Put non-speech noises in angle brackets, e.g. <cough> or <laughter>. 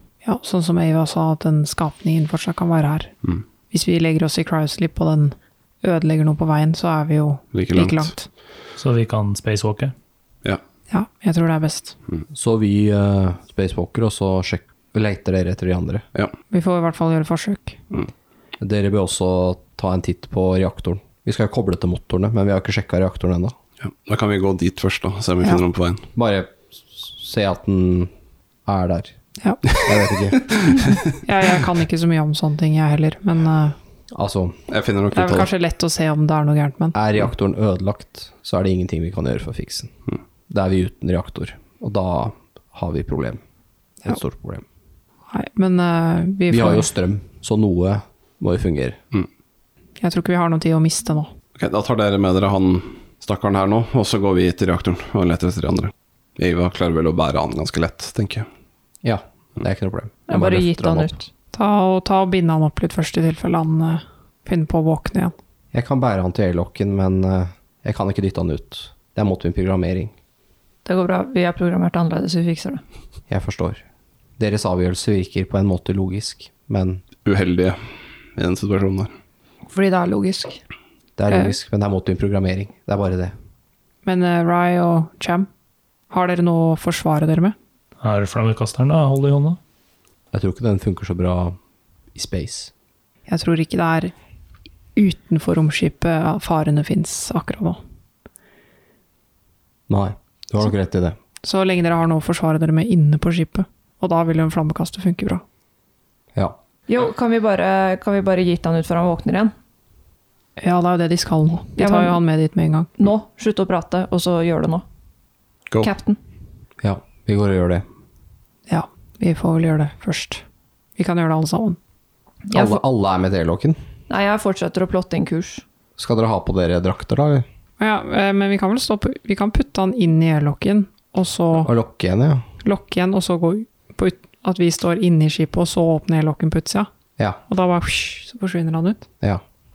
ja, sånn som Ava sa, at den skapningen fortsatt kan være her. Mm. Hvis vi legger oss i Cryoslip og den ødelegger noe på veien, så er vi jo Like langt. like langt. Så vi kan spacewalke. Ja. Ja, jeg tror det er best. Så vi eh, spacewalker, og så sjekk, leter dere etter de andre. ja. Vi får i hvert fall gjøre forsøk. Dere bør også ta en titt på reaktoren. Vi skal jo koble til motorene, men vi har ikke sjekka reaktoren ennå. ja. Da kan vi gå dit først, da. Se om vi Ja. finner dem på veien. Bare s- se at den er der. Ja. Jeg vet <laughs> ikke. Ja, jeg kan ikke så mye om sånne ting, jeg heller. Men eh, Altså, Jeg finner nok det er vel ut av det. kanskje lett å se om det er noe gærent med den. er reaktoren ødelagt, så er det ingenting vi kan gjøre for å fikse den. Da er vi uten reaktor, og da har vi problem. Et Ja. stort problem. Nei, men eh, vi Vi har får, jo strøm, så noe må jo fungere. jeg tror ikke vi har noe tid å miste nå. Ok, Da tar dere med dere han stakkaren her nå, og så går vi til reaktoren og leter etter de andre. Eva klarer vel å bære han ganske lett, tenker jeg. Ja, det er ikke noe problem. Jeg bare løfter gitt han opp. ut. Ta og, ta og binde han opp litt først, i tilfelle han eh, finner på å våkne igjen. Jeg kan bære han til øyelokken, men eh, jeg kan ikke dytte han ut. Det er mot min programmering. Det går bra. Vi er programmert annerledes, vi fikser det. Jeg forstår. Deres avgjørelse virker på en måte logisk, men Uheldige i den situasjonen der. Fordi det er logisk. det er Ja. logisk, men det er mot min programmering. Det er bare det. Men eh, Rye og Cham, har dere noe å forsvare dere med? Her flammekasteren, da. Hold det i hånda. Jeg tror ikke den funker så bra i space. Jeg tror ikke det er utenfor romskipet farene fins akkurat nå. Nei, du har nok rett i det. Så lenge dere har noe å forsvare dere med inne på skipet. Og da vil jo en flammekaster funke bra. Ja. Jo, kan vi bare, kan vi bare gitt han ut før han våkner igjen? Ja, det er jo det de skal nå. De Ja, tar men- jo han med dit med en gang. Nå, slutt å prate, og så gjør det nå. Go. Captain. Ja, vi går og gjør det. Ja, vi får vel gjøre det først. Vi kan gjøre det alle sammen. Jeg, Alle, for, alle er med drelokken. nei, jeg fortsetter å plotte inn kurs. Skal dere ha på dere drakter, da? eller? Ja, eh, men vi kan vel stå på, vi kan putte han inn i airlocken, og så Og lokke igjen, ja. lokke igjen, og så gå ut- på ut, at vi står inne i skipet, og så åpne airlocken på utsida. Ja. Og da bare psh, så forsvinner han ut. ja.